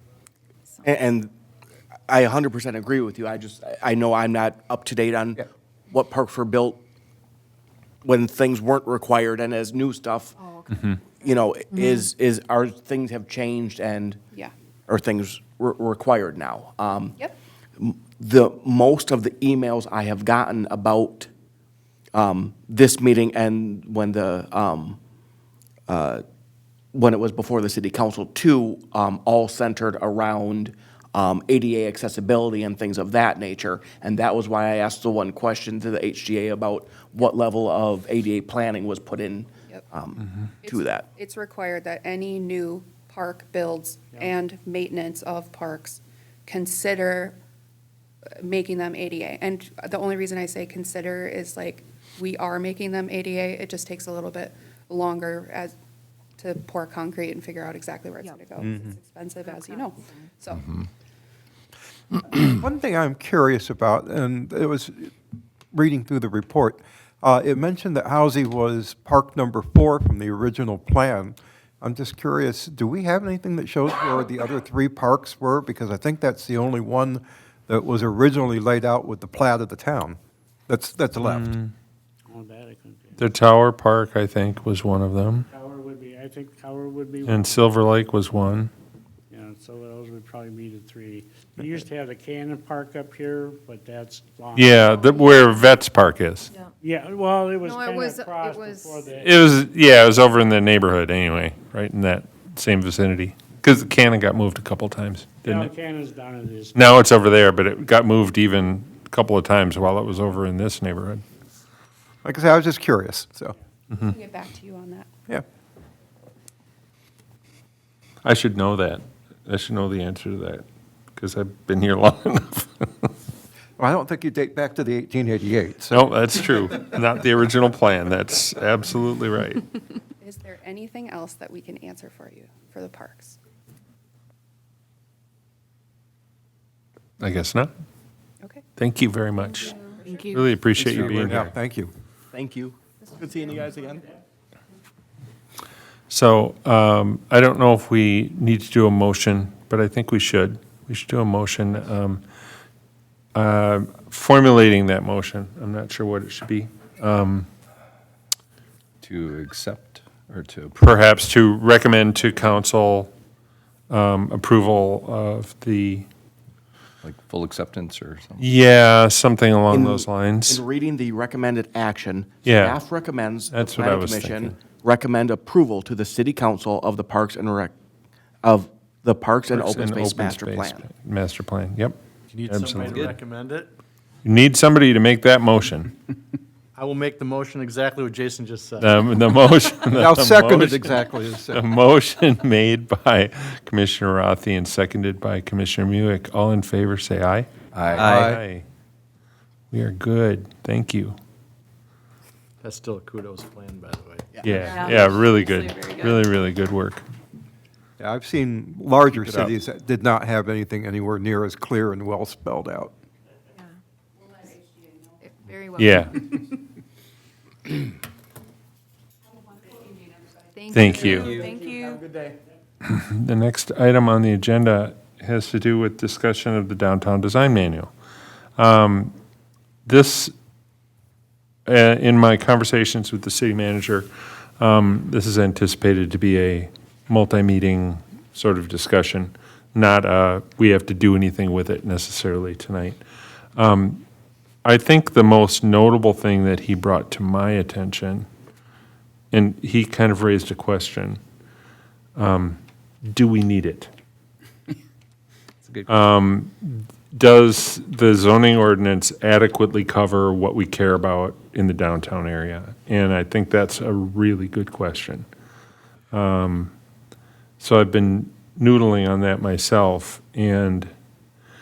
And, and I 100% agree with you. I just, I- I know I'm not up to date on Yeah. what parks were built when things weren't required and as new stuff, Oh, okay. Mm-hmm. you know, is, is, our things have changed and Yeah. are things re- required now. Um, Yep. the most of the emails I have gotten about um, this meeting and when the um, uh, when it was before the city council too, um, all centered around um, ADA accessibility and things of that nature. And that was why I asked the one question to the HGA about what level of ADA planning was put in Yep. Mm-hmm. um, to that. It's required that any new park builds and maintenance of parks consider uh, making them ADA. And the only reason I say consider is like, we are making them ADA, it just takes a little bit longer as, to pour concrete and figure out exactly where it's gonna Yep. go. Mm-hmm. It's expensive, as you know, so. one thing I'm curious about, and it was reading through the report, uh, it mentioned that Housie was park number four from the original plan. I'm just curious, do we have anything that shows where the other three parks were? Because I think that's the only one that was originally laid out with the plat of the town that's, that's left. Oh, that I couldn't do. The Tower Park, I think, was one of them, Tower would be, I think tower would be, and Silver Lake was one. yeah, so those would probably be the three. We used to have the Cannon Park up here, but that's long. Yeah, the, where Vets Park is. Yeah, well, it was No, it kind was- of it across was- before the, It was, yeah, it was over in the neighborhood anyway, right in that same vicinity. Because the cannon got moved a couple times, didn't now it? Cannon's down in this. Now it's over there, but it got moved even a couple of times while it was over in this neighborhood. Like I said, I was just curious, so, I'll get back to you on that. yeah. I should know that. I should know the answer to that, because I've been here long enough. Well, I don't think you date back to the 1888, so. No, that's true. Not the original plan. That's absolutely right. Is there anything else that we can answer for you, for the parks? I guess not. Okay. Thank you very much. Thank Really appreciate you being Yeah, here. thank you. Thank you. Good seeing you guys again. So um, I don't know if we need to do a motion, but I think we should. We should do a motion. um, uh, Formulating that motion, I'm not sure what it should be. Um, To accept or to approve. Perhaps to recommend to council um, approval of the, like full acceptance or something. yeah, something along In- those lines. In reading the recommended action, Yeah. staff recommends the That's what I planning was commission thinking. recommend approval to the city council of the Parks and Rec, of the Parks and Open An Space Master space Plan. pla- Master plan, yep. You need somebody Absolutely. to recommend it. You Need somebody to make that motion. I will make the motion exactly what Jason just said. The the motion. the Now, seconded motion- exactly as A said. motion made by Commissioner Rothi and seconded by Commissioner Muick. All in favor, say aye. We are good. Thank you. That's still a kudos plan, by the way. Yeah, Yeah. yeah, really Actually good. very good. Really, really good work. Yeah, I've seen larger Keep it up. cities that did not have anything anywhere near as clear and well spelled out. Very well. Yeah, thank you. Thank you. The next item on the agenda has to do with discussion of the downtown design manual. Um, This, uh, in my conversations with the city manager, um, this is anticipated to be a multi-meeting sort of discussion, not a, we have to do anything with it necessarily tonight. Um, I think the most notable thing that he brought to my attention, and he kind of raised a question, um, do we need it? Um, does the zoning ordinance adequately cover what we care about in the downtown area? And I think that's a really good question. Um, So I've been noodling on that myself, and